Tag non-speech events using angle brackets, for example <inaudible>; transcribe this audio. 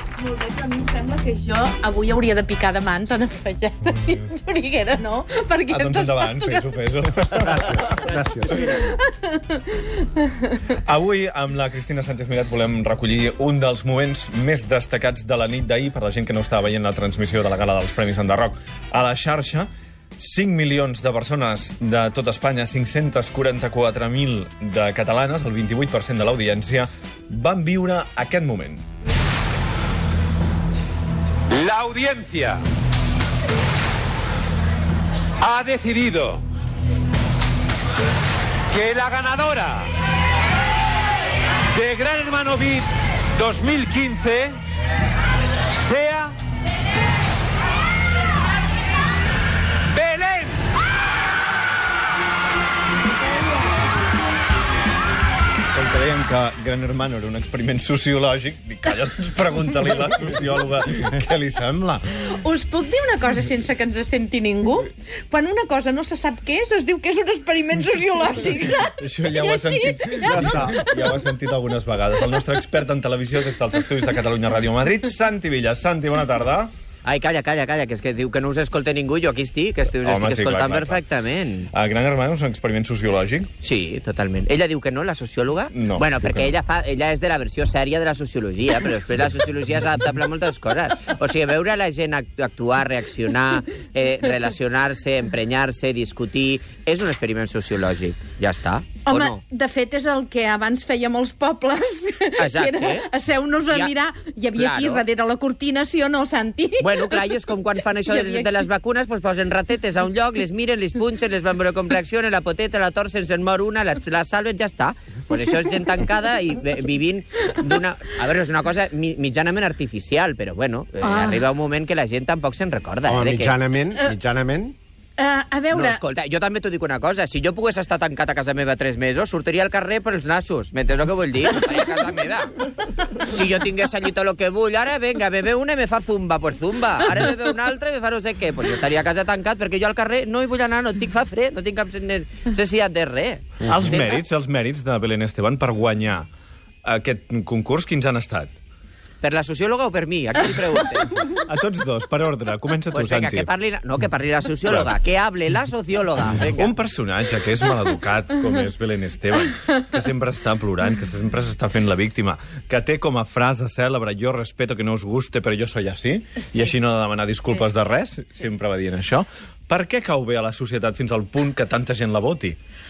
Molt bé, però a mi em sembla que jo avui hauria de picar de mans en afegida <laughs> i en Joriguera no, perquè Ah, doncs endavant, tocant- fes-ho, fes-ho. Gràcies. Avui, amb la Cristina Sánchez Miret, volem recollir un dels moments més destacats de la nit d'ahir per la gent que no estava veient la transmissió de la gala dels Premis Enderroc a la xarxa. 5 milions de persones de tot Espanya, 544.000 de catalanes, el 28% de l'audiència, van viure aquest moment. La audiencia ha decidido que la ganadora de Gran Hermano VIP 2015 sea que deien que Gran Hermano era un experiment sociològic, dic, calla, doncs pregunta-li a la sociòloga què li sembla. Us puc dir una cosa sense que ens senti ningú? Quan una cosa no se sap què és, es diu que és un experiment sociològic, saps? Això ja ho he sentit. Ja no. Ja ho he sentit algunes vegades. El nostre expert en televisió des dels estudis de Catalunya Ràdio Madrid, Santi Villa. Santi, bona tarda. Ai, calla, calla, calla, que és que diu que no us escolta ningú, jo aquí estic, que estic, Home, estic sí, clar, escoltant clar, clar. perfectament. El Gran Hermano és un experiment sociològic? Sí, totalment. Ella diu que no, la sociòloga? No, Bueno, perquè no. ella, fa, ella és de la versió sèria de la sociologia, però després la sociologia és adaptable a moltes coses. O sigui, veure la gent act- actuar, reaccionar, eh, relacionar-se, emprenyar-se, discutir, és un experiment sociològic. Ja està. Home, o no? de fet, és el que abans feia molts pobles, <laughs> Exacte. que era asseu-nos a Ja- mirar. Hi havia aquí Claro. darrere la cortina, sí o no, Santi? Bueno, clar, i és com quan fan això de, les- de les vacunes, pues posen ratetes a un lloc, les miren, les punxen, les van veure com reaccionen, la poteta, la torcen, se'n mor una, la, la salven, ja està. Pues això és gent tancada i eh, vivint d'una... A veure, és una cosa mi, mitjanament artificial, però bueno, eh, Ah. arriba un moment que la gent tampoc se'n recorda. Home, eh, de que... mitjanament, mitjanament... Uh, a No, veure, escolta, jo també t'ho dic una cosa. Si jo pogués estar tancat a casa meva tres mesos, sortiria al carrer per els nassos. M'entens el que vull dir? Estaria a casa meva. Si jo tingués allí tot el que vull, ara, venga, bebe una i me fa zumba, pues zumba. Ara bebe una altra i me fa no sé què. Pues jo estaria a casa tancat perquè jo al carrer no hi vull anar, no tinc fa fred, no tinc cap necessitat de res. Els mèrits, els mèrits de Belén Esteban per guanyar aquest concurs, quins han estat? Per la sociòloga o per mi? A qui li pregunten? A tots dos, per ordre. Comença tu, Pues venga, Santi. que parli, no, que parli la sociòloga, que hable la sociòloga. Venga. Un personatge que és maleducat, com és Belén Esteban, que sempre està plorant, que sempre s'està fent la víctima, que té com a frase cèlebre jo respeto que no us guste, però jo soy así, sí. i així no ha de demanar disculpes sí. de res, sempre va dient això. Per què cau bé a la societat fins al punt que tanta gent la voti?